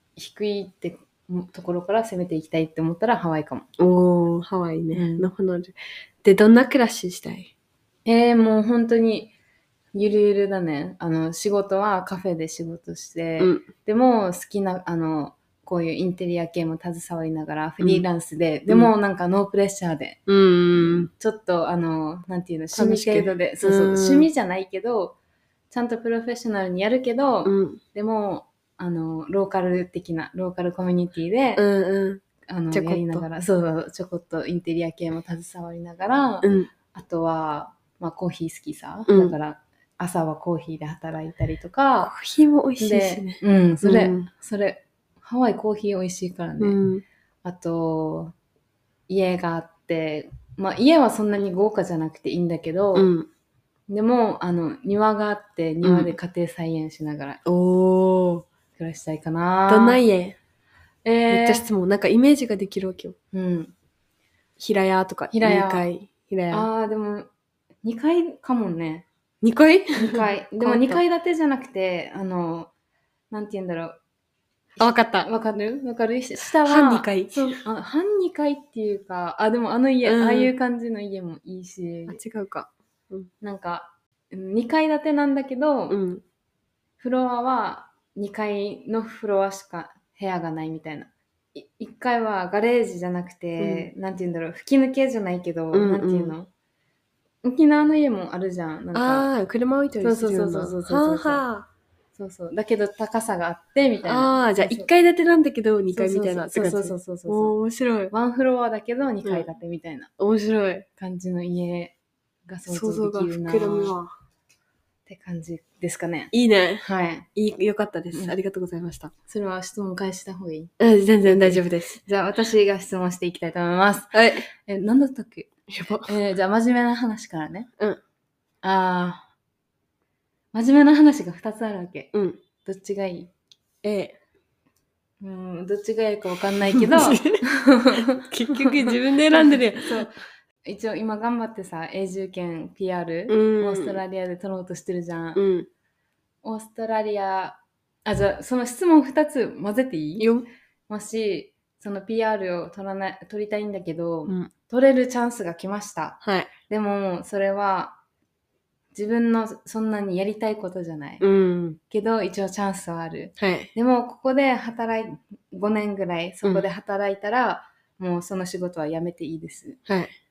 低いってところから攻めていきたいって思ったらハワイかも。おー、ハワイね。うんのホノルル。で、どんな暮らししたいえー、もう本当にゆるゆるだねあの仕事はカフェで仕事して、うんでも好きなあのこういうインテリア系も携わりながらフリーランスで、でもなんかノープレッシャーでうーん。ちょっとあの、なんていうの、趣楽し味く程度で、そうそう、うん趣味じゃないけど、ちゃんとプロフェッショナルにやるけど、うん。でも、あの、ローカル的な、ローカルコミュニティで、うんうん。あの、ちょこっやとりながら、そうそう、ちょこっとインテリア系も携わりながら、うん。あとは、まあ、コーヒー好きさ、うんだから、朝はコーヒーで働いたりとコか、ーヒーも美味しいしでね。、うん、それ、うんそれ、ハワイコーヒー美味しいからね。うん。あと、家があって、まあ、家はそんなに豪華じゃなくていいんだけど、うん。でも、あの、庭があって、庭で家庭菜園しながらおー。暮らしたいかな。どんな家えー、めっちゃ質問。なんかイメージができるわけよ。うん。平屋とか。平屋2階。平屋。ああ、でも、2階かもね。 2階2階。で変わもった2階建てじゃなくて、あの、なんて言うんだろ あ、わかったう。。わかるわかる下は。半2階。そう、あ半2階っていうか、あ、でもあの家、うんああいう感じの家もいいしあ、、違うか。なんか、2階建てなんだけど、うん。フロアは2階のフロアしか部屋がないみたいな。い1階はガレージじゃなくて、なんて言うんだろう、吹き抜けじゃないけど、うんうんなんて言うの沖縄の家もあるじゃん。なんかああ、車置いてるそうそうそうそうそうそはうそうあはそうそう。だけど高さがあって、みたいな。あ。ああ、じゃあそうそう1階建てなんだけど2階みたいなってそ感うじ。そうそうそうそうそう。おー面白い。ワンフロアだけど2階建てみたいな面白い。感じの家が想想像像ができるな膨らむっわ。て感じですかね。いいね。はい。いい、よかったです。うんありがとうございました。それは質問返した方がいいうん、全然大丈夫です。じゃあ私が質問していきたいと思います。はい。え、何だったっけやば。えーじゃあ真面目な話からね。うん。ああ。真面目な話が2つあるわけ。うん。どっちがいいえうん、どっちがいいか分かんないえ。けど。 結局自分で選んでるやん。 そう。一応今頑張ってさ、永住権 PR、うん。オーストラリアで取ろうとしてるじゃん。うん。オーストラリア、あ、じゃあその質問2つ混ぜていいよ。もし、その PR を取らない、取りたいんだけど、うん取れるチャンスが来ました。はい。でもそれは自分のそんなにやりたいことじゃない、うん。けど一応チャンスはあるはい。でもここで働い5年ぐらいそこで働いたら、もうその仕事は辞めていいですはい。